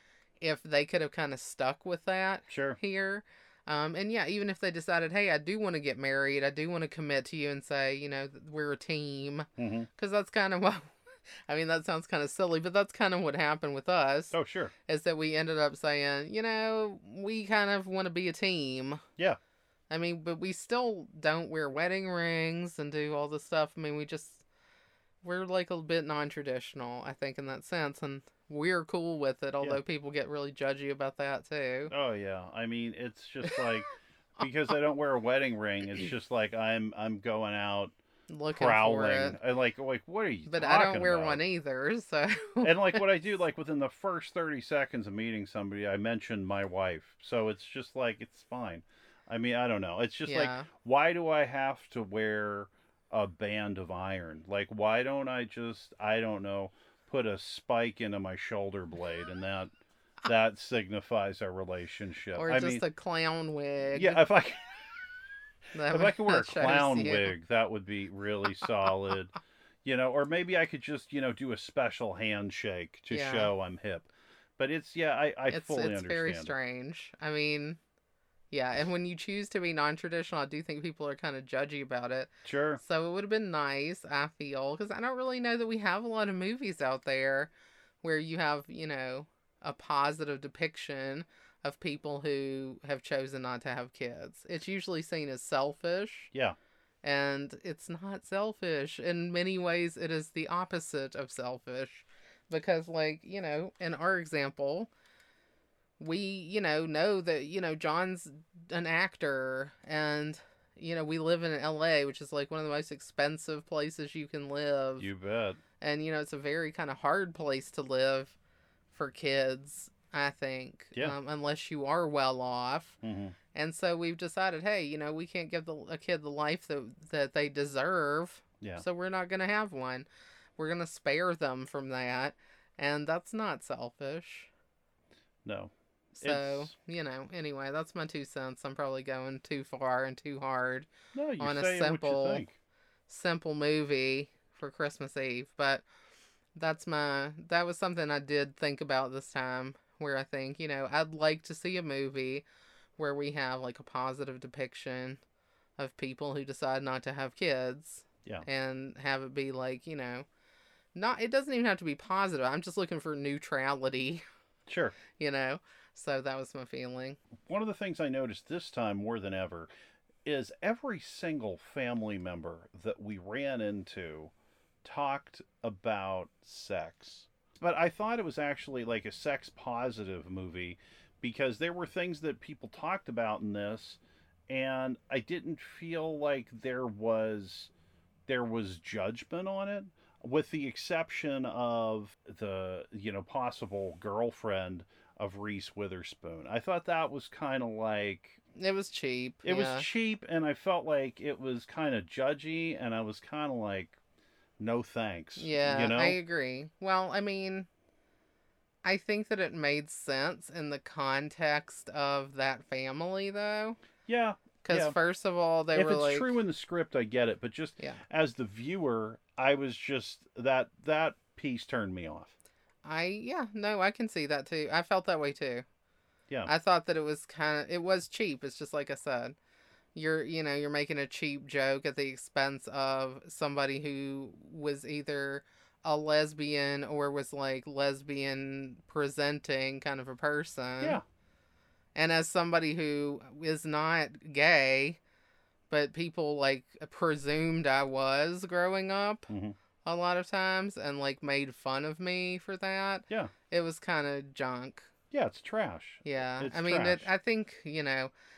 if they could have kind of stuck with that sure here. Um, and yeah, even if they decided, hey, I do want to get married, I do want to commit to you and say, you know, we're a team, because that's kind of what. I mean, that sounds kind of silly, but that's kind of what happened with us. oh sure Is that we ended up saying, you know, we kind of want to be a team. Yeah. I mean, but we still don't wear wedding rings and do all this stuff. I mean, we just we're like a bit non-traditional, I think, in that sense, and we're cool with it. Although people get really judgy about that too. oh yeah i mean it's just like because i don't wear a wedding ring it's just like i'm i'm going out Looking for prowling it. and like like what are you But I don't wear about? one either, so and like what I do, like within the first thirty seconds of meeting somebody, I mention my wife. So it's just like it's fine. I mean, I don't know. It's just like why do I have to wear a band of iron? Like why don't I just I don't know, put a spike into my shoulder blade and that that signifies our relationship. or I just mean, a clown wig. yeah, if I that if I could wear a clown wig, that would be really solid. you know, or maybe I could just, you know, do a special handshake to Yeah. show I'm hip. But it's yeah, I, I it's fully it's understand. very it. strange. I mean, yeah, and when you choose to be non-traditional, I do think people are kind of judgy about it. Sure. So it would have been nice, I feel, because I don't really know that we have a lot of movies out there where you have, you know, a positive depiction of people who have chosen not to have kids. It's usually seen as selfish. Yeah. And it's not selfish. In many ways, it is the opposite of selfish. Because, like, you know, in our example, we, you know, know that, you know, John's an actor and, you know, we live in LA, which is like one of the most expensive places you can live. You bet. And, you know, it's a very kind of hard place to live for kids, I think. Yeah. Um, unless you are well off. hmm And so we've decided, hey, you know, we can't give the, a kid the life that that they deserve. Yeah. So we're not going to have one. We're going to spare them from that, and that's not selfish. No. So, It's- you know, anyway, that's my two cents. I'm probably going too far and too hard. No, On a simple- what you think. Simple movie for Christmas Eve, but that's my that was something I did think about this time where I think, you know, I'd like to see a movie where we have like a positive depiction of people who decide not to have kids. Yeah. And have it be like, you know, not it doesn't even have to be positive. I'm just looking for neutrality, Sure. you know. So that was my feeling. One of the things I noticed this time more than ever is every single family member that we ran into talked about sex. But I thought it was actually like a sex positive movie because there were things that people talked about in this and I didn't feel like there was there was judgment on it with the exception of the you know possible girlfriend of Reese Witherspoon. I thought that was kind of like It was cheap. it yeah. was cheap and I felt like it was kind of judgy and I was kind of like no thanks. Yeah, you know? I agree. Well, I mean, I think that it made sense in the context of that family, though. yeah. Because Yeah. first of all, they if were it's like, true in the script, I get it, but just Yeah. as the viewer, I was just that that piece turned me off. I yeah, no, I can see that too. I felt that way too. Yeah. I thought that it was kind of it was cheap. It's just like I said. You're you know, you're making a cheap joke at the expense of somebody who was either a lesbian or was like lesbian presenting kind of a person. Yeah. And as somebody who is not gay, but people like presumed I was growing up hmm a lot of times and like made fun of me for that. Yeah. It was kind of junk. Yeah, it's trash. Yeah. It's I mean, it. I think, you know,